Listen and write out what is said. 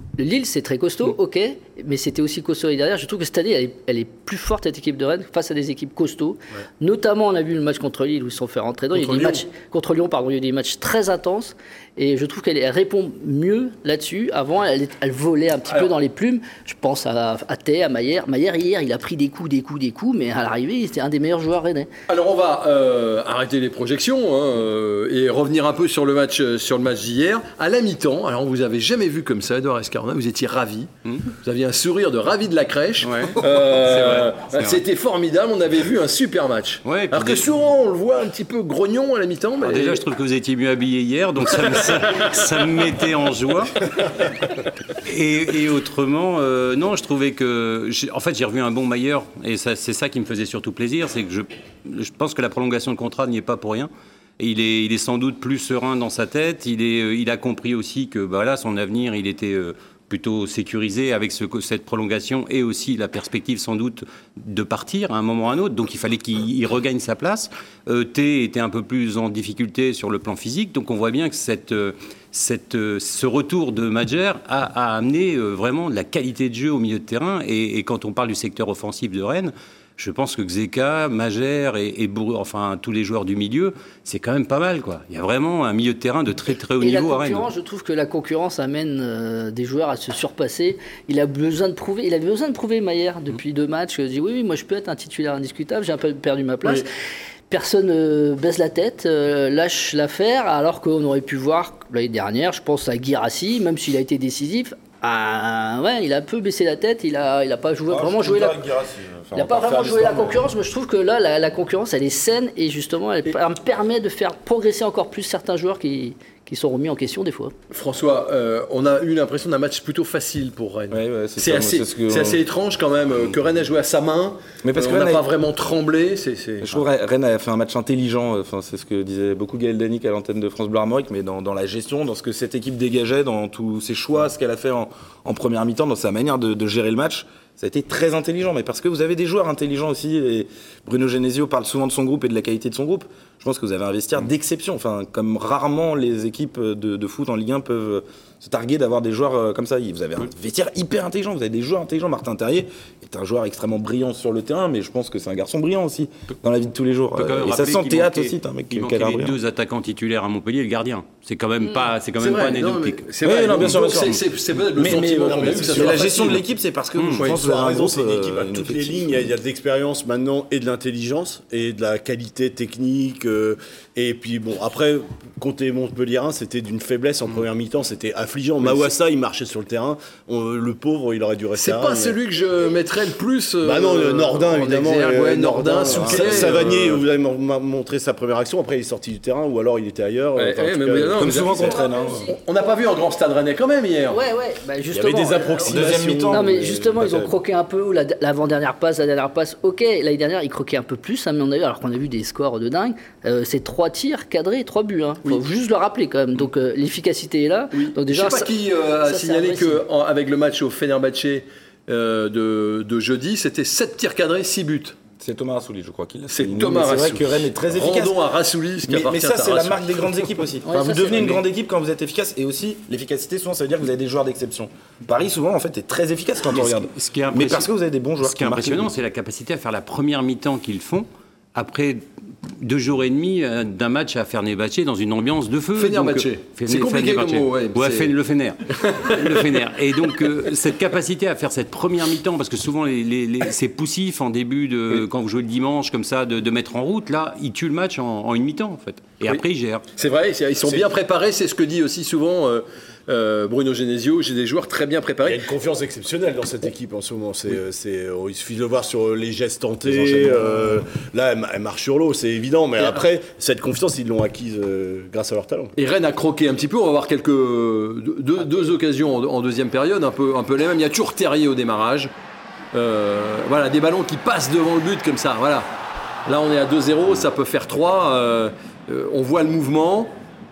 Lille, c'est très costaud, ok, mais c'était aussi costaud les dernières. Je trouve que cette année, elle est, elle est plus forte, cette équipe de Rennes, face à des équipes costauds. Notamment, on a vu le match contre Lille où ils se sont fait rentrer dedans. Il y a Contre des Lyon. matchs contre Lyon, pardon, il y a eu des matchs très intenses. Et je trouve qu'elle elle répond mieux là-dessus. Avant, elle, volait un petit peu dans les plumes. Je pense à, à Thé, à Maillère. Maillère, hier, il a pris des coups, des coups, des coups, mais à l'arrivée, il était un des meilleurs joueurs rennais. Alors on va euh, arrêter les projections hein, euh, et revenir un peu sur le match euh, sur le match d'hier. À la mi-temps, alors on vous avait jamais vu comme ça, Edouard Escarna, vous étiez ravi. Vous aviez un sourire de ravi de la crèche. Hmm. Ouais. Euh, C'est vrai, c'est C'était formidable, on avait vu un super match. Ouais, alors que des- souvent on le voit un petit peu grognon à la mi-temps. Mais... Déjà, je trouve que vous étiez mieux habillé hier, donc ça, me- ça- ça me mettait en joie. Et, et autrement, euh, non, je trouvais que. En fait, j'ai revu un bon Mailleur, et c'est ça qui me faisait surtout plaisir. C'est que je, je pense que la prolongation de contrat n'y est pas pour rien. Il, est, il est sans doute plus serein dans sa tête. Il, est, euh, il a compris aussi que bah, voilà, son avenir, il était. euh, plutôt sécurisé avec ce, cette prolongation et aussi la perspective sans doute de partir à un moment ou à un autre. Donc il fallait qu'il il regagne sa place. Euh, T était un peu plus en difficulté sur le plan physique. Donc on voit bien que cette, euh, euh, ce retour de Madjer a, amené vraiment de la qualité de jeu au milieu de terrain. Et quand on parle du secteur offensif de Rennes, je pense que Xeka, Magère et, et Bourg- enfin tous les joueurs du milieu, c'est quand même pas mal quoi. Il y a vraiment un milieu de terrain de très très haut Et la niveau à Rennes. concurrence, je trouve que la concurrence amène euh, des joueurs à se surpasser. Il a besoin de prouver, il avait besoin de prouver Maillère depuis deux matchs. Il dit oui, oui, moi je peux être un titulaire indiscutable. J'ai un peu perdu ma place. Oui. Personne euh, baisse la tête, euh, lâche l'affaire, alors qu'on aurait pu voir l'année dernière, je pense à Guirassi, même s'il a été décisif. Ah, ouais, il a un peu baissé la tête, il a, il a pas joué, vraiment joué la, il n'a pas vraiment joué la concurrence, mais je trouve que là, la, la concurrence, elle est saine et justement, elle, per- permet de faire progresser encore plus certains joueurs qui, qui sont remis en question des fois. François, euh, on a eu l'impression d'un match plutôt facile pour Rennes. Ouais, ouais, c'est assez, ce étrange quand même euh, que Rennes a joué à sa main. Mais parce Euh, que on n'a Rennes pas a- vraiment tremblé. Je trouve que Rennes a fait un match intelligent, enfin, c'est ce que disait beaucoup Gaël Danic à l'antenne de France Bleu Armorique, mais dans, dans la gestion, dans ce que cette équipe dégageait, dans tous ses choix, ce qu'elle a fait en, en première mi-temps, dans sa manière de, de gérer le match, ça a été très intelligent. Mais parce que vous avez des joueurs intelligents aussi, et Bruno Genesio parle souvent de son groupe et de la qualité de son groupe, je pense que vous avez un vestiaire d'exception, enfin, comme rarement les équipes de, de foot en Ligue 1 peuvent se targuer d'avoir des joueurs euh, comme ça. Vous avez un vestiaire hyper intelligent, vous avez des joueurs intelligents. Martin Terrier est un joueur extrêmement brillant sur le terrain, mais je pense que c'est un garçon brillant aussi dans la vie de tous les jours. Euh, Et ça sent théâtre aussi, un mec qui les deux attaquants titulaires à Montpellier et le gardien. C'est quand même pas, c'est quand c'est même pas anecdotique. c'est vrai. non, bien sûr, c'est, le euh, la gestion de l'équipe, c'est parce que Mmh, je pense raison, c'est une équipe à euh, toutes les lignes. Il y a- il y a de l'expérience maintenant et de l'intelligence et de la qualité technique. Et puis bon, après, côté Montpellier, c'était d'une faiblesse en première mi-temps. C'était affligeant. Mawassa, il marchait sur le terrain. On- le pauvre, il aurait dû rester. C'est pas mais- celui que je mettrais le plus. euh, Bah non, euh, Nordin, en évidemment. exergue, euh, ouais, Nordin, Souquet. Sa- Savanier, euh, vous avez montré sa première action. Après, il est sorti du terrain ou alors il était ailleurs. Ouais, ouais, mais cas, non, Comme mais souvent contre Rennes. hein. On n'a pas vu en grand stade rennais quand même hier. Ouais, ouais, bah Il y justement. avait des approximations. deuxième mi-temps, Non mais mais justement ils ont croqué un peu ou la- l'avant-dernière passe, la dernière passe, ok l'année dernière ils croquaient un peu plus hein, mais on a eu alors qu'on a vu des scores de dingue, euh, c'est trois tirs cadrés, trois buts, hein. faut juste le rappeler quand même, donc euh, l'efficacité est là, donc déjà je sais pas ça- qui euh, a ça, signalé que en- avec le match au Fenerbahçe euh, de, de jeudi, c'était 7 tirs cadrés, 6 buts. C'est Thomas Rassouli, je crois qu'il C'est Thomas mais C'est vrai Rassouli. que Rennes est très efficace. Rendons à Rassoulis, ce qui Mais, appartient mais ça, c'est la Rassouli. marque des grandes équipes aussi. Enfin, vous devenez une grande équipe quand vous êtes efficace. Et aussi, l'efficacité, souvent, ça veut dire que vous avez des joueurs d'exception. Paris, souvent, en fait, est très efficace quand on regarde. ce qui est Mais parce que vous avez des bons joueurs Ce qui est impressionnant, c'est la capacité à faire la première mi-temps qu'ils font après deux jours et demi euh, d'un match à Fenerbahçe dans une ambiance de feu. Fenerbahçe. Donc, euh, C'est compliqué comme mot, ouais, Ouais, le Fener. le Fener. Et donc, euh, cette capacité à faire cette première mi-temps, parce que souvent, les, les- les- c'est poussif en début, de, quand vous jouez le dimanche, comme ça, de, de mettre en route. Là, ils tuent le match en, en une mi-temps, en fait. Et après, ils gèrent. C'est vrai, ils sont bien préparés, c'est ce que dit aussi souvent euh, euh, Bruno Genesio. J'ai des joueurs très bien Il y a préparés. une confiance exceptionnelle dans cette équipe en ce moment. C'est, c'est, euh, il suffit de le voir sur euh, les gestes tentés. Les euh, là, elle, ma- elle marche sur l'eau, c'est évident. Mais après, cette confiance, ils l'ont acquise grâce à leur talent. Et Rennes a croqué un petit peu. On va voir quelques deux, deux- occasions en, en deuxième période, un peu, un peu les mêmes. Il y a toujours Terrier au démarrage. Euh, voilà, des ballons qui passent devant le but comme ça. Voilà. Là, on est à 2-0, ça peut faire 3. euh, euh, on voit le mouvement.